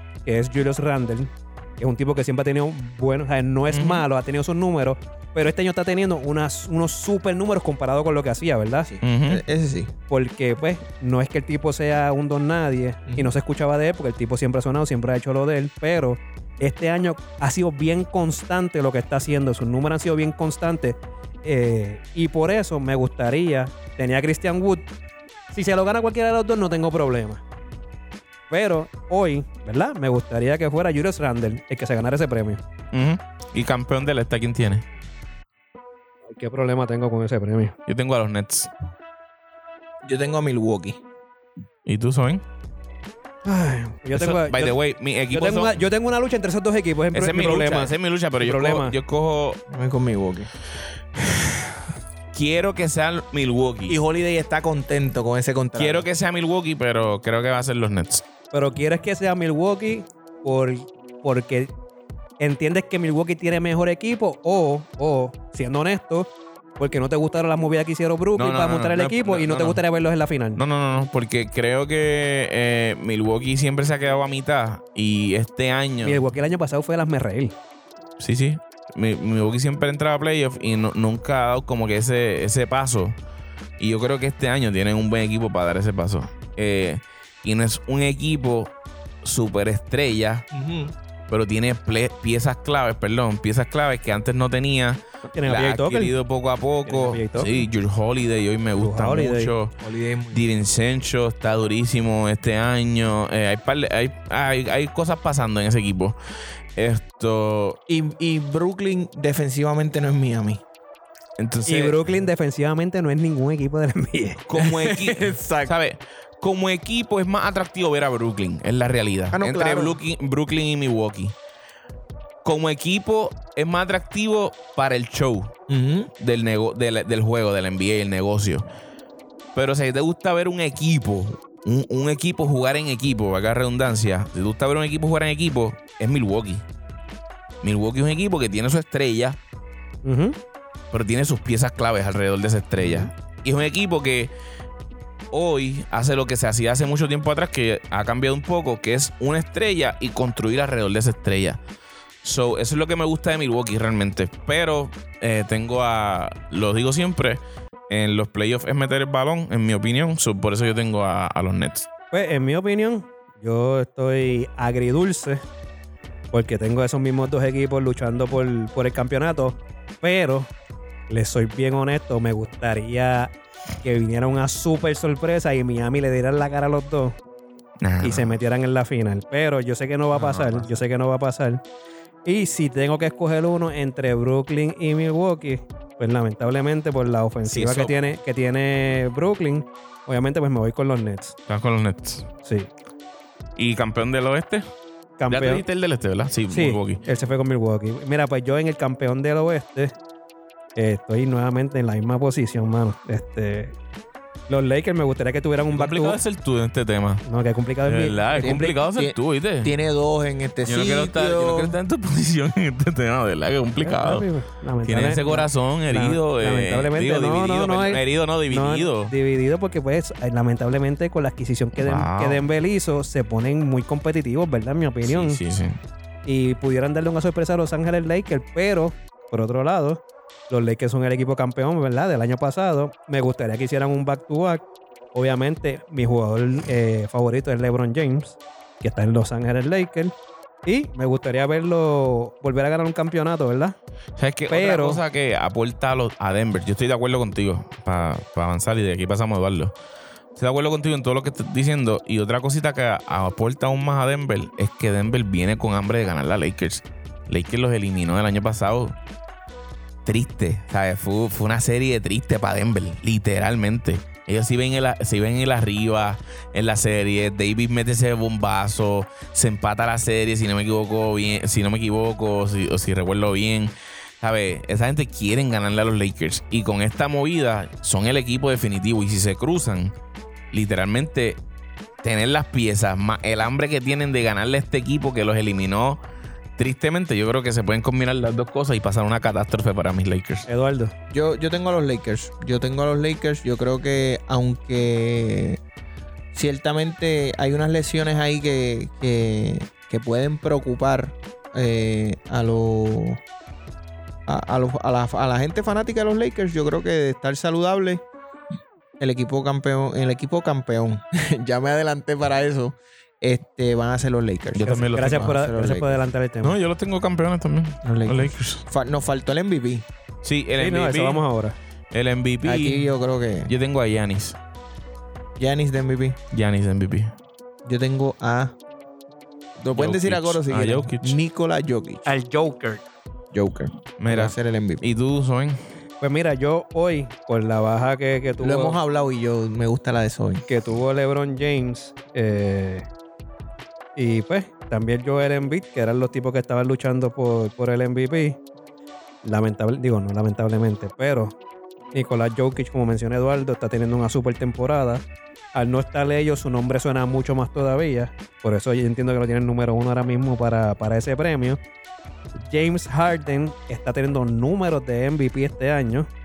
que es Julius Randle. que Es un tipo que siempre ha tenido buenos, o sea, no es Ujú. malo, ha tenido sus números, pero este año está teniendo unas, unos super números comparado con lo que hacía, ¿verdad? Sí. Ujú. Eh. E- Ese sí. Porque, pues, no es que el tipo sea un don nadie Ujú. y no se escuchaba de él, porque el tipo siempre ha sonado, siempre ha hecho lo de él, pero este año ha sido bien constante lo que está haciendo, sus números han sido bien constantes eh, y por eso me gustaría, tenía a Christian Wood, si se lo gana cualquiera de los dos no tengo problema. Pero hoy, ¿verdad? Me gustaría que fuera Julius Randle el que se ganara ese premio. Ujú. Y campeón del este, ¿quién tiene? ¿Qué problema tengo con ese premio? Yo tengo a los Nets. Yo tengo a Milwaukee. ¿Y tú, Soben? Ay, yo Eso- tengo, by yo- the way, mi yo equipo tengo son- una, yo tengo una lucha entre esos dos equipos. Es ese es mi, problema. lucha, ese es mi lucha, pero Mi yo problema. cojo, yo cojo Voy con Milwaukee. Quiero que sea Milwaukee. Y Holiday está contento con ese contrato. Quiero que sea Milwaukee, pero creo que va a ser los Nets. Pero quieres que sea Milwaukee por, porque entiendes que Milwaukee tiene mejor equipo o, o siendo honesto, porque no te gustaron las movidas que hicieron Brooklyn No, no, para no, mostrar no, el no, equipo y no, no, te no. gustaría verlos en la final. No, no, no, no, porque creo que eh, Milwaukee siempre se ha quedado a mitad y este año... Milwaukee el año pasado fue el hazme reír. Sí, sí. Mi- Milwaukee siempre entraba a playoff y no- nunca ha dado como que ese, ese paso. Y yo creo que este año tienen un buen equipo para dar ese paso. Eh, y no es un equipo superestrella, Ujú. pero tiene ple- piezas claves, perdón, piezas claves que antes no tenía. Tienen La a ha PJ Tucker. adquirido poco a poco. Tienen a PJ Tucker. Sí, Jules Holiday hoy me Jrue gusta Holiday. mucho. Holiday es muy- Di Vincenzo está durísimo este año. Eh, hay, par de- hay, hay, hay cosas pasando en ese equipo. Esto. Y, y Brooklyn defensivamente no es Miami. Entonces, Y Brooklyn defensivamente no es ningún equipo del NBA. como equipo. ¿Sabes? Como equipo es más atractivo ver a Brooklyn, es la realidad. Ah, no, Entre claro. Brooklyn, Brooklyn y Milwaukee. Como equipo es más atractivo para el show Ujú. del, nego- del, del juego, del NBA y el negocio. Pero si te gusta ver un equipo, un, un equipo jugar en equipo, acá redundancia, si te gusta ver un equipo jugar en equipo, es Milwaukee. Milwaukee es un equipo que tiene su estrella, Ujú. pero tiene sus piezas claves alrededor de esa estrella. Y es un equipo que hoy hace lo que se hacía hace mucho tiempo atrás, que ha cambiado un poco, que es una estrella y construir alrededor de esa estrella. So, eso es lo que me gusta de Milwaukee realmente. Pero eh, tengo a, lo digo siempre, en los playoffs es meter el balón, en mi opinión. So, por eso yo tengo a, a los Nets. Pues, en mi opinión, yo estoy agridulce porque tengo esos mismos dos equipos luchando por, por el campeonato. Pero, les soy bien honesto, me gustaría que viniera una super sorpresa y Miami le dieran la cara a los dos y se metieran en la final. Pero yo sé que no va a No, pasar, no. yo sé que no va a pasar. Y si tengo que escoger uno entre Brooklyn y Milwaukee, pues lamentablemente por la ofensiva eso- que, tiene, que tiene Brooklyn, obviamente pues me voy con los Nets. Estás con los Nets. Sí. ¿Y campeón del oeste? Ya te Campeón. dijiste el del este, ¿verdad? Sí, Sí, Milwaukee. él se fue con Milwaukee. Mira, pues yo en el campeón del oeste eh, estoy nuevamente en la misma posición, mano. Este, los Lakers me gustaría que tuvieran un back complicado to es ser tú en este tema. No, que complicado Es es mi- verdad, es Tiene- complicado tiene- ser tú, ¿viste? Tiene dos en este Yo sitio. no, quiero estar, yo no quiero estar en tu posición en este tema, de verdad, que es complicado. Eh, Papi, pues, lamentable- Tiene ese corazón herido, eh, lamentablemente, no, digo, no, dividido, no, perdón, es- herido, no, No, dividido. dividido porque pues eh, lamentablemente con la adquisición que, Den- Wow. que Denver hizo se ponen muy competitivos, ¿verdad? En mi opinión. Sí, sí, sí. Y pudieran darle una sorpresa a Los Ángeles Lakers, pero por otro lado, los Lakers son el equipo campeón, ¿verdad? Del año pasado. Me gustaría que hicieran un back-to-back. Obviamente mi jugador eh, favorito es LeBron James, que está en Los Ángeles Lakers. Y me gustaría verlo volver a ganar un campeonato, ¿verdad? ¿Sabes qué? Otra Pero- cosa que aporta a, los- a Denver, yo estoy de acuerdo contigo para avanzar y de aquí pasamos a Eduardo. Estoy de acuerdo contigo en todo lo que estás diciendo. Y otra cosita que a- aporta aún más a Denver es que Denver viene con hambre de ganar la Lakers. Lakers los eliminó del año pasado. Triste, ¿sabes? Fue, fue una serie triste para Denver, literalmente. Ellos sí ven, el, a- sí ven el arriba en la serie. Davis mete ese bombazo. Se empata la serie, si no me equivoco, bien, si no me equivoco, si- o si recuerdo bien. ¿Sabes? Esa gente quieren ganarle a los Lakers. Y con esta movida son el equipo definitivo. Y si se cruzan, literalmente tener las piezas, más el hambre que tienen de ganarle a este equipo que los eliminó. Tristemente, yo creo que se pueden combinar las dos cosas y pasar una catástrofe para mis Lakers. Eduardo. Yo, yo tengo a los Lakers. Yo tengo a los Lakers. Yo creo que aunque ciertamente hay unas lesiones ahí que, que- que pueden preocupar eh, a los... A, a los- a la, a la gente fanática de los Lakers, yo creo que de estar saludable, el equipo campeón, el equipo campeón, ya me adelanté para eso, este, van a ser los Lakers. Yo también los gracias tengo. por, Ah, se los gracias por Lakers. adelantar el tema. No, yo los tengo campeones también. Los Los Lakers. Lakers. Fa- nos faltó el MVP. Sí, el Sí, no, MVP. eso vamos ahora. El MVP. Aquí yo... yo creo que tengo a Giannis. Giannis de MVP. Giannis MVP. Yo tengo a. Lo pueden decir a Jokic. coro si A quieren. Jokic. Nikola Jokic. Al Joker. Joker. Va Mira. a ser el MVP. ¿Y tú, Soen? Pues mira, yo hoy, con la baja que, que Lo hemos tuvo, hablado y yo me gusta la de Soy. que tuvo LeBron James, eh, y pues también Joel Embiid, que eran los tipos que estaban luchando por, por el MVP, lamentable, digo no lamentablemente, pero Nicolás Jokic, como mencioné Eduardo, está teniendo una super temporada. Al no estar ellos, su nombre suena mucho más todavía. Por eso yo entiendo que lo tienen número uno ahora mismo para, para ese premio. James Harden está teniendo números de MVP este año,